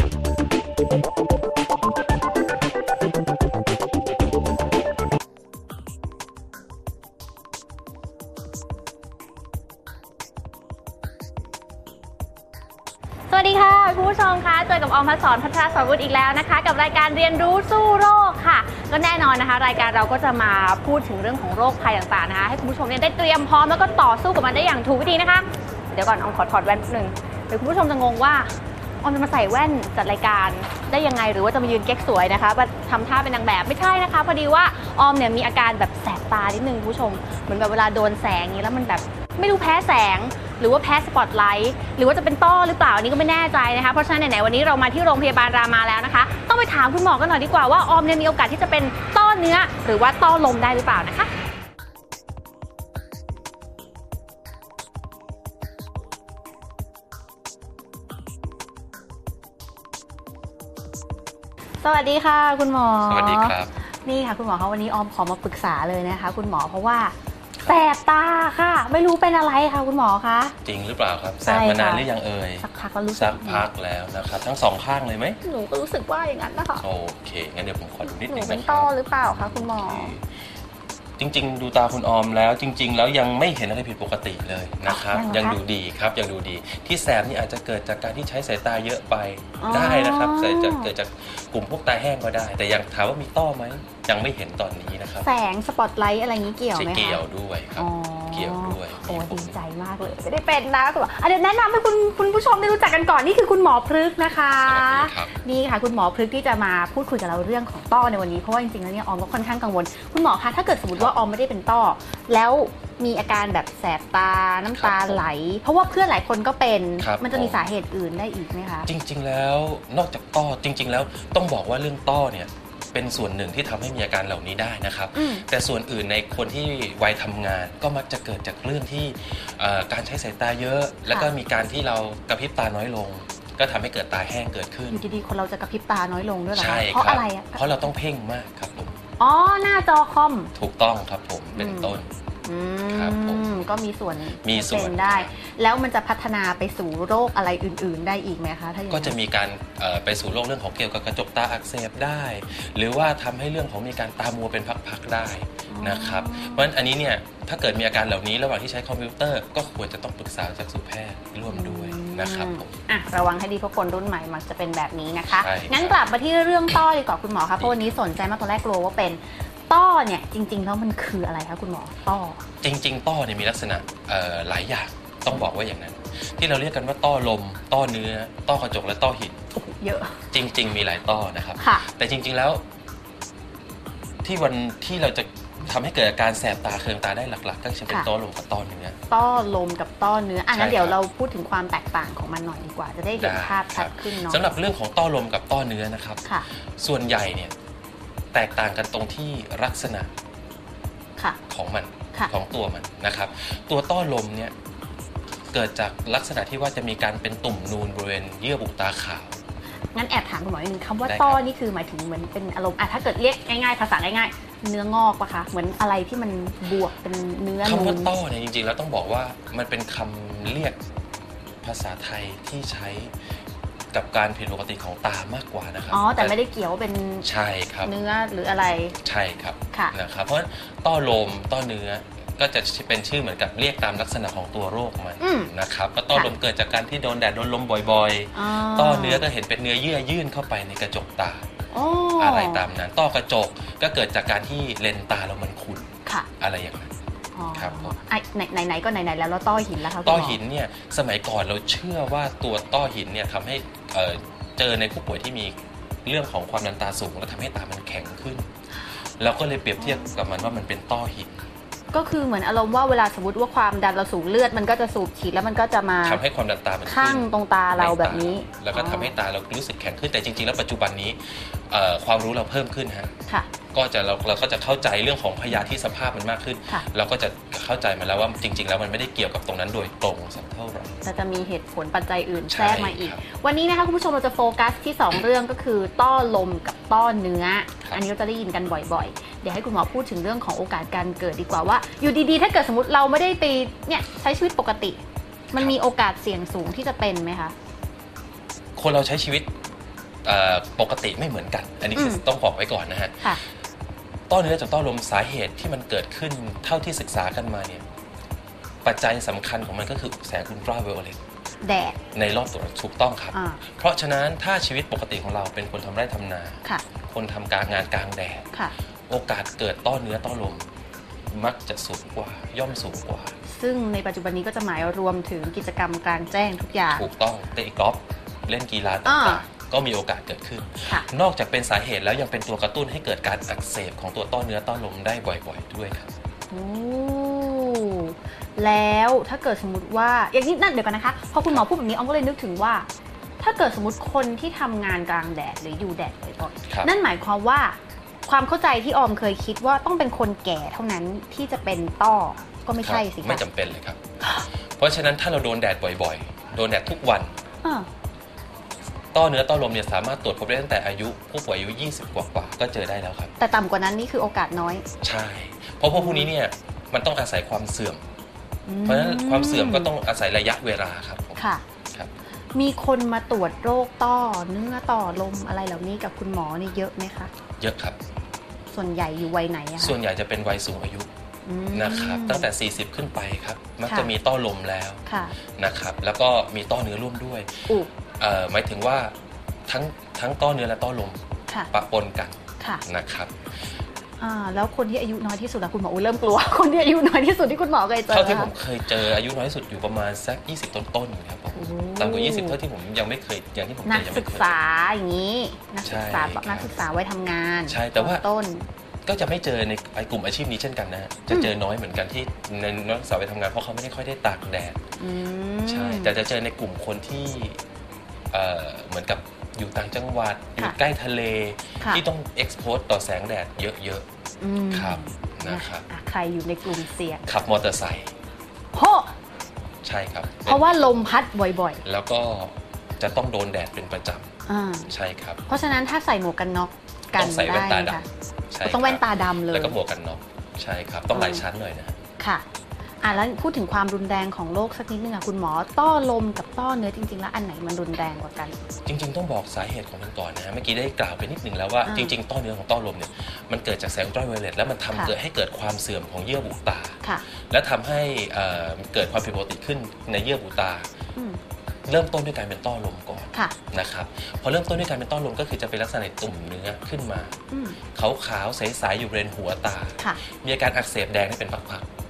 สวัสดีค่ะคุณผู้ชมคะเจอกับออมพัสรพัชรสรวุฒิอีกแล้วนะคะ กับรายการเรียนรู้สู้โรคค่ะ ก็แน่นอนนะคะ รายการเราก็จะมาพูดถึงเรื่องของโรคภัยต่างๆนะคะให้คุณผู้ชมเนี่ยได้เตรียมพร้อมแล้วก็ต่อสู้กับมันได้อย่างถูกวิธีนะคะ เดี๋ยวก่อนออมขอถอดแว่นนิดนึงเดี๋ยวคุณผู้ชมจะงงว่าออมจะมาใส่แว่นจัดรายการได้ยังไงหรือว่าจะมายืนเก๊กสวยนะคะมาทำท่าเป็นนางแบบไม่ใช่นะคะ พอดีว่าออมเนี่ยมีอาการแบบแสบตานิดนึงคุณผู้ชมเหมือนแบบเวลาโดนแสงนี้แล้วมันแบบไม่รู้แพ้แสง หรือว่าแพ้สปอตไลท์หรือว่าจะเป็นต้อหรือเปล่าอันนี้ก็ไม่แน่ใจนะคะ เพราะฉะนั้นไหนๆวันนี้เรามาที่โรงพยาบาลรามาแล้วนะคะ ต้องไปถามคุณหมอกันหน่อยดีกว่าว่าออมเนี่ยมีโอกาสที่จะเป็นต้อเนื้อ หรือว่าต้อลมได้หรือเปล่านะคะสวัสดีค่ะคุณหมอ สวัสดีครับ นี่ค่ะคุณหมอคะวันนี้ออมขอมาปรึกษาเลยนะคะ คุณหมอเพราะว่า แสบตาค่ะ ไม่รู้เป็นอะไรค่ะคุณหมอคะ จริงหรือเปล่าครับแสใช่บค่ะมานานหรือยังเอ่ยสักพักแล้วรู้สึสักกพักแล้วนะครับ ทั้งสองข้างเลยไหมหนูก็รู้สึกว่าอย่างนั้นนะคะโอเคงั้นเดี๋ยวผมขอดูนิดหนูนึงเป็นนะคต้รัอบหรือเปล่าคะคุณหมอโอเค จริง ๆ ดูตาคุณออมแล้ว จริง ๆ แล้วยังไม่เห็นอะไรผิดปกติเลยนะครับ อ๋อยัยังงเหรอคะดูดีครับยังดูดี ที่แสบนี่อาจจะเกิดจากการที่ใช้สายตาเยอะไปอ๋อ ได้นะครับแต่จะเกิดจากกลุ่มพวกตาแห้งก็ได้ แต่ยังถามว่ามีต้อไหมยังไม่เห็นตอนนี้นะครับแสงสปอตไลท์อะไรอย่างนี้เกี่ยวใช่ไหมคะเกี่ยวด้วยครับ อ๋อ เกี่ยวด้วยโอ้มีผลดีใจมากเลยไม่ได้เป็นนะคุณหมออะเดี๋ยวแนะนำให้คุณคุณผู้ชมได้รู้จักกันก่อนนี่คือคุณหมอพฤกษ์นะคะสวัสดีครับนี่ค่ะคุณหมอพฤกษ์ที่จะมาพูดคุยกับเราเรื่องของต้อในวันนี้เพราะว่าจริงๆแล้วเนี่ยออมก็ค่อนข้างกังวล คุณหมอคะถ้าเกิดสมมติว่าออมไม่ได้เป็นต้อ แล้วมีอาการแบบแสบตาน้ำตาไหล เพราะว่าเพื่อนหลายคนก็เป็นครับมันจะมีผมสาเหตุอื่นได้อีกไหมคะ จริง ๆ แล้วนอกจากต้อจริง ๆ แล้วต้องบอกว่าเรื่องต้อเนี่ย เป็นส่วนหนึ่งที่ทำให้มีอาการเหล่านี้ได้นะครับ อืม แต่ส่วนอื่นในคนที่วัยทำงานก็มักจะเกิดจากเรื่องที่เอ่อการใช้สายตาเยอะ แล้วก็มีการที่เรากระพริบตาน้อยลง ก็ทำให้เกิดตาแห้งเกิดขึ้นอยู่ดีๆ คนเราจะกระพริบตาน้อยลงด้วยเหรอคะใช่เพราะครัอะไรอะเพราะเราต้องเพ่งมากครับผมอ๋อ หน้าจอคอม ถูกต้องครับผมเป็นอืม ต้น อืครับผม มก็มีส่วนมีส่วน เป็นได้ แล้วมันจะพัฒนาไปสู่โรคอะไรอื่น ๆ ได้อีกไหมคะถ้าอย่างก็นั้นจะมีการเอ่อไปสู่โรคเรื่องของเกี่ยวกับกระจกตาอักเสบได้ หรือว่าทำให้เรื่องของมีการตามัวเป็นพักๆได้นะครับเพราะฉะนั้นอันนี้เนี่ยถ้าเกิดมีอาการเหล่านี้ระหว่างที่ใช้คอมพิวเตอร์ก็ควรจะต้องปรึกษาจากสุแพทย์ร่วมด้วยนะครับผม อะระวังให้ดีเพราะคนรุ่นใหม่มักจะเป็นแบบนี้นะคะ ใช่ครับงั้นกลับมาที่เรื่องต้อดีกว่าคุณหมอคะเพราะวันนี้สนใจมากตอนแรกกลัวว่าเป็น ต้อเนี่ยจริง ๆ แล้วมันคืออะไรคะคุณหมอต้อ จริง ๆ ต้อเนี่ยมีลักษณะเอ่อหลายอย่างต้องบอกว่าอย่างนั้น ที่เราเรียกกันว่าต้อลม ต้อเนื้อ ต้อกระจกและต้อหินโอ้โหเยอะ จริง ๆ มีหลายต้อนะครับ ค่ะ แต่จริง ๆแล้ว ที่วันที่เราจะทำให้เกิดอาการแสบตาเคืองตาได้หลัก ๆ ก็จะเป็นค่ะ ต้อลมกับต้อเนื้อ ต้อลมกับต้อเนื้ออะงั้นใช่เดี๋ยวครับเราพูดถึงความแตกต่างของมันหน่อยดีกว่า จะได้เห็นได้ภาพชัดครับ ขึ้นเนาะสำหรับเรื่องของต้อลมกับต้อเนื้อนะครับ ค่ะ ส่วนใหญ่เนี่ย แตกต่างกันตรงที่ลักษณะค่ะ ของมันค่ะของตัวมันนะครับ ตัวต้อลมเนี่ยเกิดจากลักษณะที่ว่าจะมีการเป็นตุ่มนูนบริเวณเยื่อบุตาขาว งั้นแอบถามคุณหมอนิดนึงคำว่าได้ครับ ต้อนี่คือหมายถึงเหมือนเป็นอารมณ์อะถ้าเกิดเรียกง่ายๆภาษาง่ายๆ เนื้องอกปะคะ เหมือนอะไรที่มันบวกเป็นเนื้อคำนูว่านต้อเนี่ยจริงๆแล้วต้องบอกว่ามันเป็นคำเรียกภาษาไทยที่ใช้ กับการผิดปกติของตามากกว่านะครับอ๋อ แต่ไม่ได้เกี่ยวว่าเป็นใช่ครับเนื้อหรืออะไรใช่ครับค่ะนะครับเพราะฉะนั้นต้อลมต้อเนื้อก็จะเป็นชื่อเหมือนกับเรียกตามลักษณะของตัวโรคมันอืมนะครับก็ต้อลมเกิดจากการที่โดนแดดโดนลมบ่อยอ๋อๆต้อเนื้อก็เห็นเป็นเนื้อเยื่อยื่นเข้าไปในกระจกตาอ๋อออะไรตามนั้น ต้อกระจกก็เกิดจากการที่เลนส์ตาเรามันขุ่นค่ะอะไรอย่างนั้นอ๋อ ครับผมไอ้ไหนไหนๆก็ไหนๆแล้วแล้วต้อหินแล้วคะคุณมต้อหินเนี่ยสมัยก่อนเราเชื่อว่าตัวต้อหินเนี่ยทำให้เอ่อเจอในผู้ป่วยที่มีเรื่องของความดันตาสูง แล้วทำให้ตามันแข็งขึ้น เราก็เลยเปรียบเทียบกับมันว่ามันเป็นต้อหินก็คือเหมือนอารมณ์ว่าเวลาสมมติว่าความดันเราสูงเลือดมันก็จะสูบฉีดแล้วมันก็จะมาทำให้ความดันตามันข้าขึ้งนตรงตาเราแบบนี้แล้วก็ทำให้ตาเรารู้สึกแข็งขึ้นแต่จริงๆ แล้วปัจจุบันนี้เอ่อความรู้เราเพิ่มขึ้นฮะค่ะ ก็จะเราเราก็จะเข้าใจเรื่องของพยาธิสภาพมันมากขึ้น ค่ะ เราก็จะเข้าใจมาแล้วว่าจริง ๆ แล้วมันไม่ได้เกี่ยวกับตรงนั้นโดยตรงสักเท่าไหร่ แต่จะมีเหตุผลปัจจัยอื่นใช่แทรกมาอีกครับวันนี้นะคะคุณผู้ชมเราจะโฟกัสที่ 2 เรื่องก็คือต้อลมกับต้อเนื้อ ครับ อันนี้เราจะได้ยินกันบ่อยๆ เดี๋ยวให้คุณหมอพูดถึงเรื่องของโอกาสการเกิดดีกว่าว่า อยู่ดีๆ ถ้าเกิดสมมติเราไม่ได้ไปเนี่ยใช้ชีวิตปกติ มันมีโอกาสเสี่ยงสูงที่จะเป็นไหมคะ คนเราใช้ชีวิตเอ่อ ปกติไม่เหมือนกัน อันนี้คืออมต้องบอกไว้ก่อนนะฮะค่ะต้อเนื้อจากต้อลมสาเหตุที่มันเกิดขึ้นเท่าที่ศึกษากันมาเนี่ยปัจจัยสำคัญของมันก็คือแสงอุลตราไวโอเลต แดด ในรอบตัวเราถูกต้องครับ อ่า เพราะฉะนั้นถ้าชีวิตปกติของเราเป็นคนทำไร่ทำนา ค่ะคนทำการงานกลางแดด ค่ะ โอกาสเกิดต้อเนื้อต้อลม มักจะสูงกว่าย่อมสูงกว่า ซึ่งในปัจจุบันนี้ก็จะหมายรวมถึงกิจกรรมกลางแจ้งทุกอย่าง ถูกต้องเตะกอล์ฟเล่นกีฬาอ่าต่างๆ ก็มีโอกาสเกิดขึ้นค่ะนอกจากเป็นสาเหตุแล้วยังเป็นตัวกระตุ้นให้เกิดการอักเสบของตัวต้อเนื้อต้อลมได้บ่อย ๆ ด้วยครับโอ้แล้วถ้าเกิดสมมติว่าอย่างนี้นั่นเดี๋ยวกันนะคะพอคุณหมอพูดแบบนี้ออมก็เลยนึกถึงว่า ถ้าเกิดสมมติคนที่ทำงานกลางแดดหรืออยู่แดดบ่อยครับๆนั่นหมายความว่าความเข้าใจที่ออมเคยคิดว่าต้องเป็นคนแก่เท่านั้นที่จะเป็นต้อก็ไม่ใช่สิครับคะไม่จำเป็นเลยครับ เพราะฉะนั้นถ้าเราโดนแดดบ่อยๆ โดนแดดทุกวันอ่า ต้อเนื้อต้อลมเนี่ยสามารถตรวจพบได้ตั้งแต่อายุผู้ป่วยอายุ 20 กว่าๆก็เจอได้แล้วครับ แต่ต่ำกว่านั้นนี่คือโอกาสน้อย ใช่ เพราะพวกพวกนี้เนี่ยมันต้องอาศัยความเสื่อม เพราะฉะนั้นความเสื่อมก็ต้องอาศัยระยะเวลาครับผมค่ะครับ มีคนมาตรวจโรคต้อเนื้อต่อลมอะไรเหล่านี้กับคุณหมอนี่เยอะไหมคะเยอะครับ ส่วนใหญ่อยู่วัยไหนอะคะส่วนใหญ่จะเป็นวัยสูงอายุอืมนะครับตั้งแต่ 40 ขึ้นไปครับ มักค่ะจะมีต้อลมแล้วค่ะนะครับ แล้วก็มีต้อเนื้อร่วมด้วยอุเอ่อ หมายถึงว่าทั้งทั้งต้อเนื้อและต้อลมค่ะปะปนกันค่ะนะครับอ่าแล้วคนที่อายุน้อยที่สุดล่ะคุณหมออุ้ยเริ่มกลัว คนที่อายุน้อยที่สุดที่คุณหมอเคยเจอเท่าที่ผมคะเคยเจออายุน้อยที่สุดอยู่ประมาณสัก 20 ต้นๆครับผมโอ้โหต่ำกว่า20 เท่าที่ผมยังไม่เคยอย่างที่ผมเจนักอยังศึไม่กเคยษาอย่างนี้นักศึกษาใช่ครับนักศึกษาไว้ทำงาน ใช่แต่ว่าต้นก็จะไม่เจอในไอกลุ่มอาชีพนี้เช่นกันนะฮะจะเจอน้อยเหมือนกันที่ในนักศึกษาไปทำงานเพราะเขาไม่ได้ค่อยได้ตากแดดอืมใช่แต่จะเจอในกลุ่มคนที่ เอ่อเหมือนกับอยู่ต่างจังหวัด อยู่ใกล้ทะเล ค่ะ ที่ต้องเอ็กซ์โพสต่อแสงแดดเยอะ อืมครับ นะครับ อะใครอยู่ในกลุ่มเสี่ยงๆขับมอเตอร์ไซค์โหใช่ครับเพราะว่าลมพัดบ่อยแล้วก็จะต้องโดนแดดเป็นประจๆอ่าำใช่ครับเพราะฉะนั้นถ้าใส่หมวกกันน็อกกันต้องใส่แว่นตาได้ดค่ะำใช่ต้องแว่นครับตาดำเลย แล้วก็หมวกกันน็อกใช่ครับ ต้องหลายชั้นหน่อยนะ ค่ะ อะแล้วพูดถึงความรุนแรงของโรคสักนิดนึงค่ะคุณหมอ ต้อลมกับต้อเนื้อจริง ๆ แล้วอันไหนมันรุนแรงกว่ากัน จริง ๆ ต้องบอกสาเหตุของมันก่อนนะฮะเมื่อกี้ได้กล่าวไปนิดนึงแล้วว่าอ่าจริง ๆ ต้อเนื้อของต้อลมเนี่ยมันเกิดจากแสงอุลตราไวโอเลตแล้วมันทำค่ะ เกิดให้เกิดความเสื่อมของเยื่อบุตา ค่ะ และทำให้เอ่อเกิดความผิดปกติขึ้นในเยื่อบุตา อืมเริ่มต้นด้วยการเป็นต้อลมก่อนค่ะ นะครับพอเริ่มต้นด้วยการเป็นต้อลมก็คือจะเป็นลักษณะตุ่มเนื้อขึ้นมาอืมขาวๆใสๆอยู่บริเวณหัวตา ค่ะ มีอาการอักเสบแดงให้เป็นพักๆ